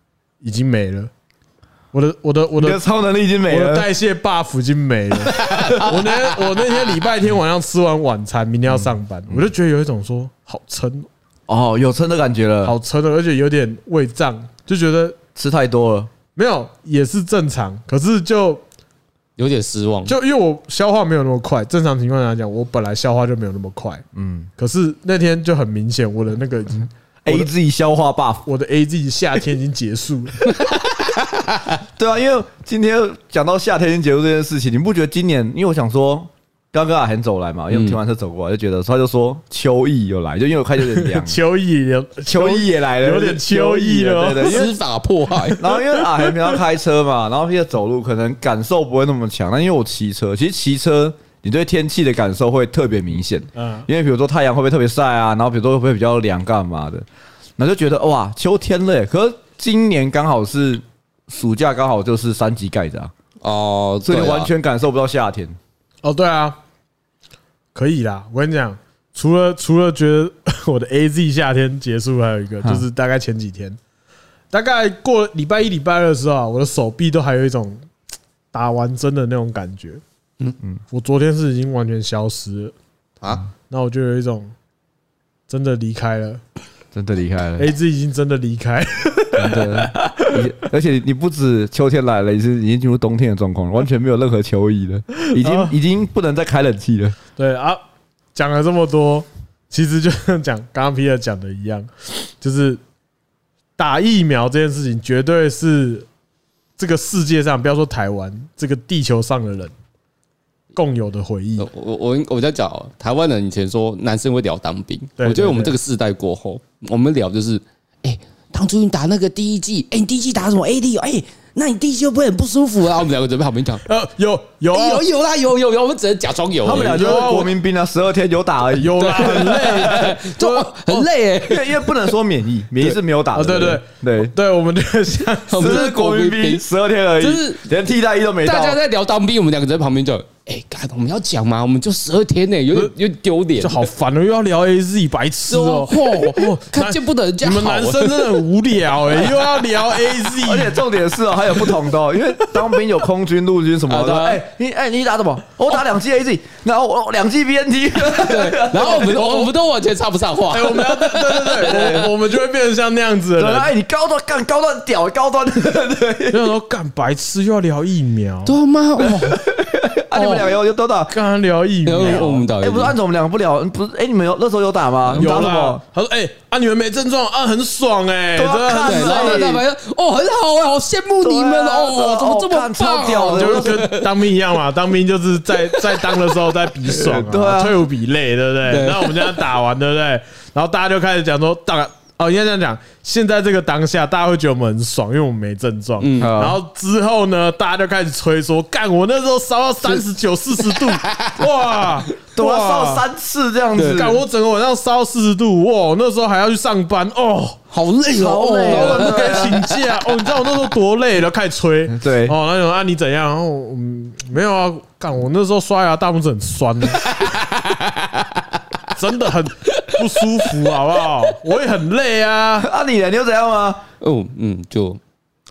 已经没了。我的我的我你的的超能力已经没我的了。代谢 buff 已经 没了。我那我那天礼拜天晚上吃完晚餐，明天要上班，嗯我就觉得有一种说好撑哦，有撑的感觉哦，了，好撑哦，而且有点胃胀，就觉得吃太多了。没有也是正常，可是就有点失望。就因为我消化没有那么快，正常情况下讲，我本来消化就没有那么快，嗯可是那天就很明显，我的那个已经，A Z 消化 buff。我的 A Z 夏天已经结束了，，对啊，因为今天讲到夏天结束这件事情，你不觉得今年？因为我想说，刚刚阿涵走来嘛，因为我们停完车走过来，就觉得他就说秋意又来，就因为我开始有点凉秋意有 秋意也来了，有点秋意了哦对对，因为司法 迫害，然后因为阿涵平常开车嘛，然后现在走路可能感受不会那么强，但因为我骑车，其实骑车你对天气的感受会特别明显，嗯因为比如说太阳会不会特别晒啊，然后比如说会不会比较凉干嘛的，然后就觉得哇秋天了耶，可是今年刚好是暑假，刚好就是三级盖着啊，哦，所以对你啊完全感受不到夏天。哦，对啊，可以啦。我跟你讲，除了除了觉得我的 A Z 夏天结束，还有一个哈就是大概前几天，大概过礼拜一、礼拜二的时候啊，我的手臂都还有一种打完针的那种感觉。嗯嗯嗯，我昨天是已经完全消失了，啊，那我就有一种真的离开了真的离哎开了， ，A Z 已经真的离开。真的，你而且你不止秋天来了，已经已经进入冬天的状况了，完全没有任何秋意了，已 哦经已经不能再开冷气了。对啊，讲了这么多，其实就像讲刚刚皮特讲的一样，就是打疫苗这件事情，绝对是这个世界上，不要说台湾，这个地球上的人共有的回忆。我我我我在讲哦台湾人以前说男生会聊当兵，对我觉对得我们对这个世代过后，我们聊就是，哎，当初你打那个第一季，哎，你第一季打什么 AD 哦，哎，那你第一季会不会很不舒服啊？我们两个准备好没讲，呃，有有哎啊有有啦有有有，我们只能假装有而已，哦他们俩哦就是国民兵啊，十二天有打而已，有啦，很累。就很累哎， 因为因为不能说免疫，免疫是没有打的，啊对对对，对，我们就像我们只这是国民兵十二天而已，就是连替代役都没哎到大。家在聊当兵，我们两个在旁边就，哎，干我们要讲吗？我们就十二天呢，有点有点丢脸，就好烦哦，又要聊 A Z 白痴哦说，嚯，啊看男见不得人家你们好男欸生真的很无聊哎，又要聊 A 而 Z，且重点是哦，还有不同的哦， 因为当兵有空军、陆军什么啊对的。啊哎，你哎，你打什么？我打两 G A Z，然后我两 G B N T。对，然后我们我们都完全插不上话哎，，我们要对对对，我我们就会变成像那样子的对，人。哎，你高端干高端屌，高端 对。那时候干白痴又要聊疫苗，对哦吗？哇，啊，你们两个有有都打？刚刚聊疫然后我苗们。导哎，游不是，按总我们两个不聊，不是？哎，你们有那时候有打吗？你们有打什么啦？，他说：“哎、啊，你们没症状啊，很爽哎、对真啊的看对，很然爽，后大白哦，很好哎，好羡慕你们哦，怎么这么棒？啊就是跟当兵一样 嘛。当兵就是在在当的时候在比爽啊，对啊退伍比累，对不对？对那我们这样打完，对不对？然后大家就开始讲说，大哦，应该这样讲，现在这个当下，大家会觉得我们很爽，因为我们没症状。嗯然后啊之后呢，大家就开始吹说，干，我那时候烧到三十九、四 十度，哇，对啊，哇上三次这样子。干我整个晚上烧四十度，哇！那时候还要去上班哦，好累哦，然后啊不该请假哦。你知道我那时候多累了，开始吹嗯对哦，那种啊你怎样？然后嗯没有啊，干我那时候刷牙大拇指很酸的，真的很不舒服，好不好？我也很累啊，啊，你呢？你又怎样吗？哦，嗯，就